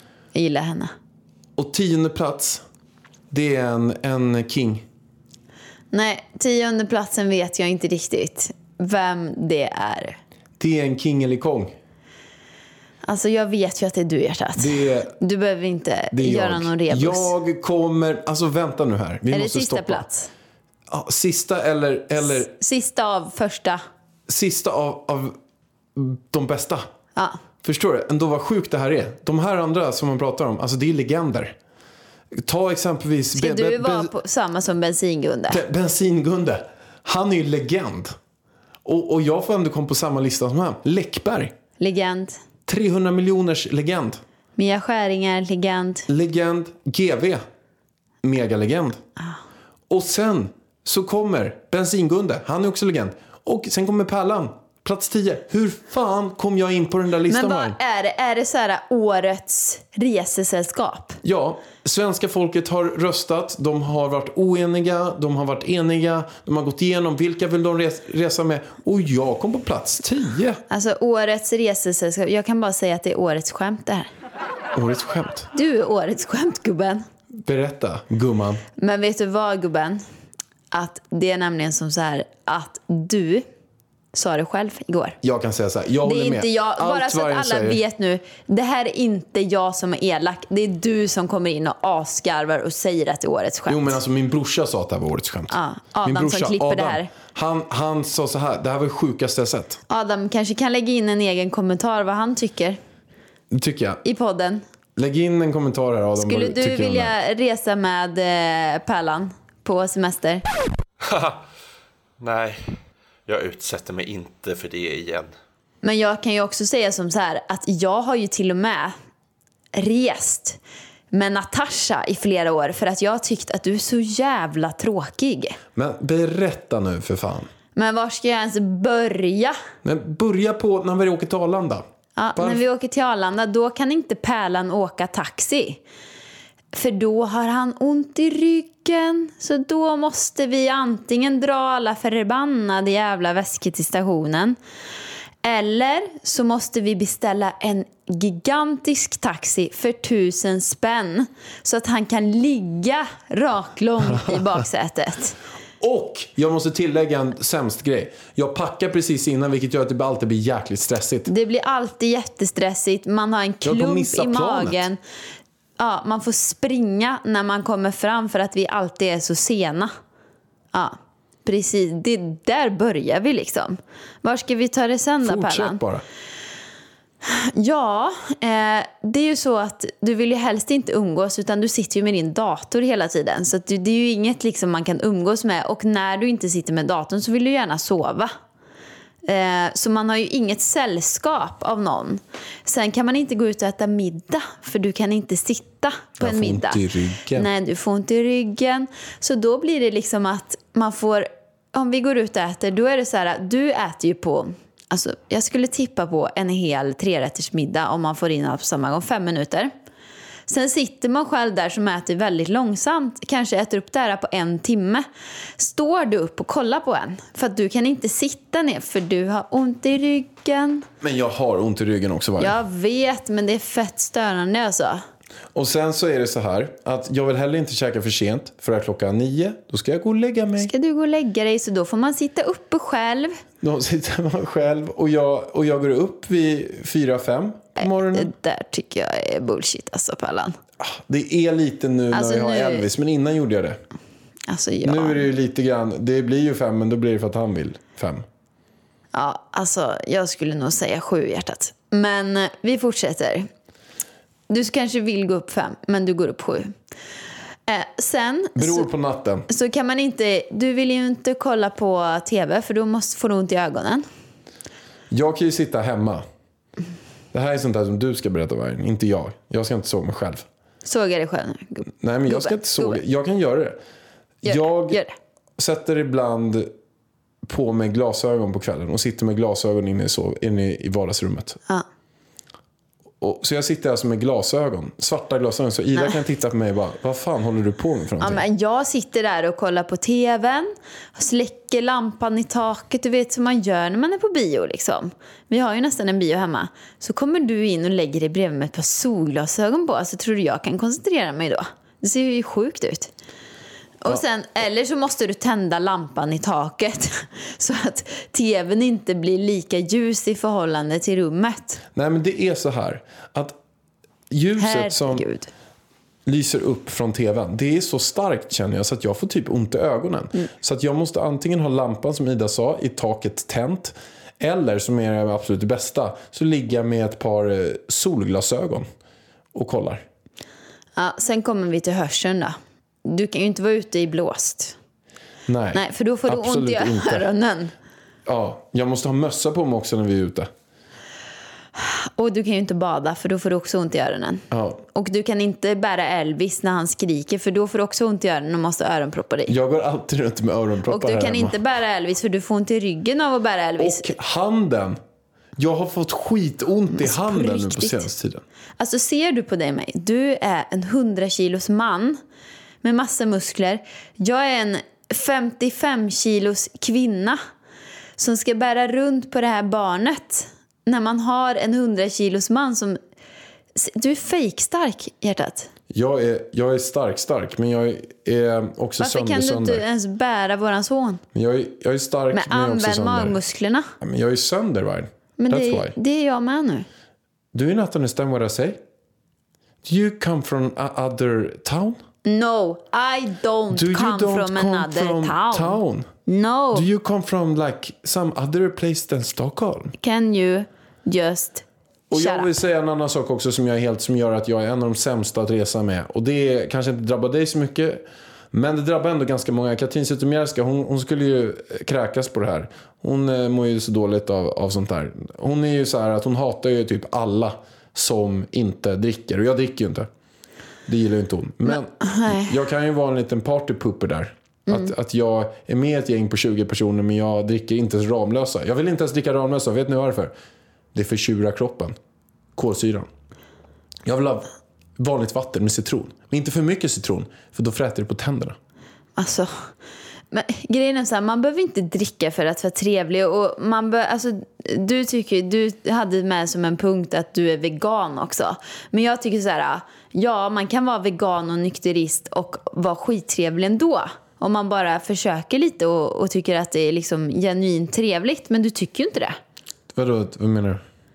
Jag gillar henne. Och tionde plats. Det är en, en king. Nej, tionde platsen vet jag inte riktigt vem det är. Det är en kingelikong. Alltså jag vet ju att det är du hjärtat. Det är Du behöver inte Det är göra jag. någon rebus. Jag kommer... Alltså vänta nu här. Vi är det måste sista stoppa. plats? Ja, sista eller, eller Sista av första. sista av, av de bästa. Ja. Förstår du? Ändå vad sjukt det här är. De här andra som man pratar om, alltså det är legender. Ta exempelvis... Ska be- be- du vara be- på samma som Bensingunde? Te- Bensingunde. Han är ju legend. Och, och jag får ändå komma på samma lista som han. Läckberg. Legend. 300 miljoners legend. Mia Skäringer, legend. Legend. GV. Megalegend. Ah. Och sen så kommer Bensingunde. Han är också legend. Och sen kommer Pärlan. Plats 10. Hur fan kom jag in på den där listan? Men Maren? vad är det? Är det så här årets resesällskap? Ja, svenska folket har röstat, de har varit oeniga, de har varit eniga, de har gått igenom vilka vill de res- resa med och jag kom på plats 10. Alltså årets resesällskap. Jag kan bara säga att det är årets skämt det här. Årets skämt. Du är årets skämt gubben. Berätta, gumman. Men vet du vad gubben? Att det är nämligen som så här att du sa det själv igår. Jag kan säga så här, jag Det håller är med. inte jag. Bara Allt så att vargen alla säger. vet nu. Det här är inte jag som är elak. Det är du som kommer in och asgarvar och säger att det är årets skämt. Jo men alltså min brorsa sa att det här var årets skämt. Ja, Ah, Adam min som brorsa, klipper Adam, det här. Han, han sa så här, det här var det sjukaste jag sett. Adam kanske kan lägga in en egen kommentar vad han tycker Det tycker jag. i podden. Skulle Lägg in en kommentar här Adam. vad du tycker om det här. vilja resa med eh, Pärlan på semester? Nej, jag utsätter mig inte för det igen. Men jag kan ju också säga som så här att jag har ju till och med rest med Natasha i flera år för att jag har tyckt att du är så jävla tråkig. Men berätta nu för fan. Men var ska jag ens börja? Men börja på när vi åker till Arlanda. Ja, när Varför- vi åker till Arlanda, då kan inte Pärlan åka taxi. För då har han ont i ryggen. Så då måste vi antingen dra alla förbannade jävla väskor till stationen. Eller så måste vi beställa en gigantisk taxi för tusen spänn. Så att han kan ligga raklång i baksätet. Och jag måste tillägga en sämst grej. Jag packar precis innan vilket gör att det alltid blir jäkligt stressigt. Det blir alltid jättestressigt. Man har en kommer klump missa i planet. magen. Ja, man får springa när man kommer fram för att vi alltid är så sena. Ja, precis. Det, där börjar vi liksom. Var ska vi ta det sen då, Pärlan? Fortsätt bara. Ja, eh, det är ju så att du vill ju helst inte umgås utan du sitter ju med din dator hela tiden. Så att du, det är ju inget liksom man kan umgås med och när du inte sitter med datorn så vill du gärna sova. Eh, så man har ju inget sällskap av någon. Sen kan man inte gå ut och äta middag för du kan inte sitta på Jag en får middag. ont i ryggen. Nej, du får ont i ryggen. Så då blir det liksom att man får, om vi går ut och äter, då är det så här, du äter ju på, alltså jag skulle tippa på en hel trerättersmiddag om man får in allt på samma gång, fem minuter. Sen sitter man själv där som äter väldigt långsamt, kanske äter upp det här på en timme. Står du upp och kollar på en? För att du kan inte sitta ner för du har ont i ryggen. Men jag har ont i ryggen också varje Jag vet, men det är fett störande alltså. Och sen så är det så här att jag vill heller inte käka för sent. För att klockan nio, då ska jag gå och lägga mig. Ska du gå och lägga dig så då får man sitta uppe själv. Då sitter man själv och jag, och jag går upp vid fyra, fem på morgonen. Eh, Ah, Det där tycker jag är bullshit alltså Pallan. Det är lite nu Alltså, när vi har nu- Elvis, men innan gjorde jag det. Alltså ja. Nu är det ju lite grann, det blir ju fem men då blir det för att han vill fem. ja alltså, jag skulle nog säga sju hjärtat. Men eh, vi fortsätter. Du kanske vill gå upp fem, men du går upp sju. Eh, sen Beror så, på natten. så kan man inte, du vill ju inte kolla på tv för då måste, får du ont i ögonen. Jag kan ju sitta hemma. Det här är sånt där som du ska berätta vargen, inte jag. Jag ska inte såga mig själv. Såg jag dig själv nu? Gubbe. Nej men jag ska Gubbe, inte såga, gubbe. jag kan göra det. Gör det, jag gör det. sätter ibland på mig glasögon på kvällen och sitter med glasögon inne i, sov, inne i vardagsrummet. Ja. Och, så jag sitter alltså med glasögon, svarta glasögon. Så Ida kan titta på mig och bara, vad fan håller du på med för Ja, någonting? men jag sitter där och kollar på tvn, släcker lampan i taket, du vet som man gör när man är på bio. Liksom. Vi har ju nästan en bio hemma. Så kommer du in och lägger dig bredvid med ett par solglasögon på, så tror du jag kan koncentrera mig då? Det ser ju sjukt ut. Och sen, eller så måste du tända lampan i taket så att tvn inte blir lika ljus i förhållande till rummet. Nej men det är så här att ljuset som Herregud. lyser upp från tvn. Det är så starkt känner jag så att jag får typ ont i ögonen. Mm. Så att jag måste antingen ha lampan som Ida sa i taket tänt. Eller som är det absolut bästa så ligger jag med ett par eh, solglasögon och kollar. Ja, sen kommer vi till hörseln då. Du kan ju inte vara ute i blåst. Nej. Nej, för då får du ont Absolut i inte. öronen. Ja, jag måste ha mössa på mig också när vi är ute. Och du kan ju inte bada för då får du också ont i öronen. Ja. Och du kan inte bära Elvis när han skriker för då får du också ont i öronen och måste ha öronproppar i. Jag går alltid runt med öronproppar Och du här kan hemma. inte bära Elvis för du får ont i ryggen av att bära Elvis. Och handen. Jag har fått skitont i handen nu på Mm, riktigt. senaste tiden. Alltså ser du på dig mig? Du är en 100 kilos man med massa muskler. Jag är en 55 kilos kvinna som ska bära runt på det här barnet när man har en 100 kilos man som... Du är fejkstark, hjärtat. Jag är, jag är stark, stark, men jag är också Varför sönder, kan du inte sönder. ens bära våran son? Men jag, är, jag är stark, Men men jag är också använd sönder. magmusklerna. Ja, Men jag är sönder, Ryan. Men That's det, why. det är jag med nu. Do you not understand what I say? Do you come from a other town? No, I don't Do come you don't from come another from town. Oh. town? No, Do you come from like some other place than Stockholm? can you just Och shut jag up? vill säga en annan sak också som jag är helt som gör att jag är en av de sämsta att resa med. Och det kanske inte drabbar dig så mycket. Men det drabbar ändå ganska många. Katrin Zytomierska, hon, hon skulle ju kräkas på det här. Hon eh, mår ju så dåligt av, av sånt här. Hon är ju så här att hon hatar ju typ alla som inte dricker. Och jag dricker ju inte. Det gillar ju inte hon. Men jag kan ju vara en liten partypooper där. Att, att jag är med i ett gäng på 20 personer men jag dricker inte ens Ramlösa. Jag vill inte ens dricka Ramlösa. Vet ni varför? Det förtjurar kroppen. Kolsyran. Jag vill ha vanligt vatten med citron. Men inte för mycket citron, för då fräter det på tänderna. Alltså, men grejen är så här, man behöver inte dricka för att vara trevlig. Och man bör, alltså, du, tycker, du hade med som en punkt att du är vegan också. Men jag tycker så här, ja man kan vara vegan och nykterist och vara skittrevlig ändå. Om man bara försöker lite och, och tycker att det är liksom genuint trevligt. Men du tycker ju inte det. Vadå, vad menar du?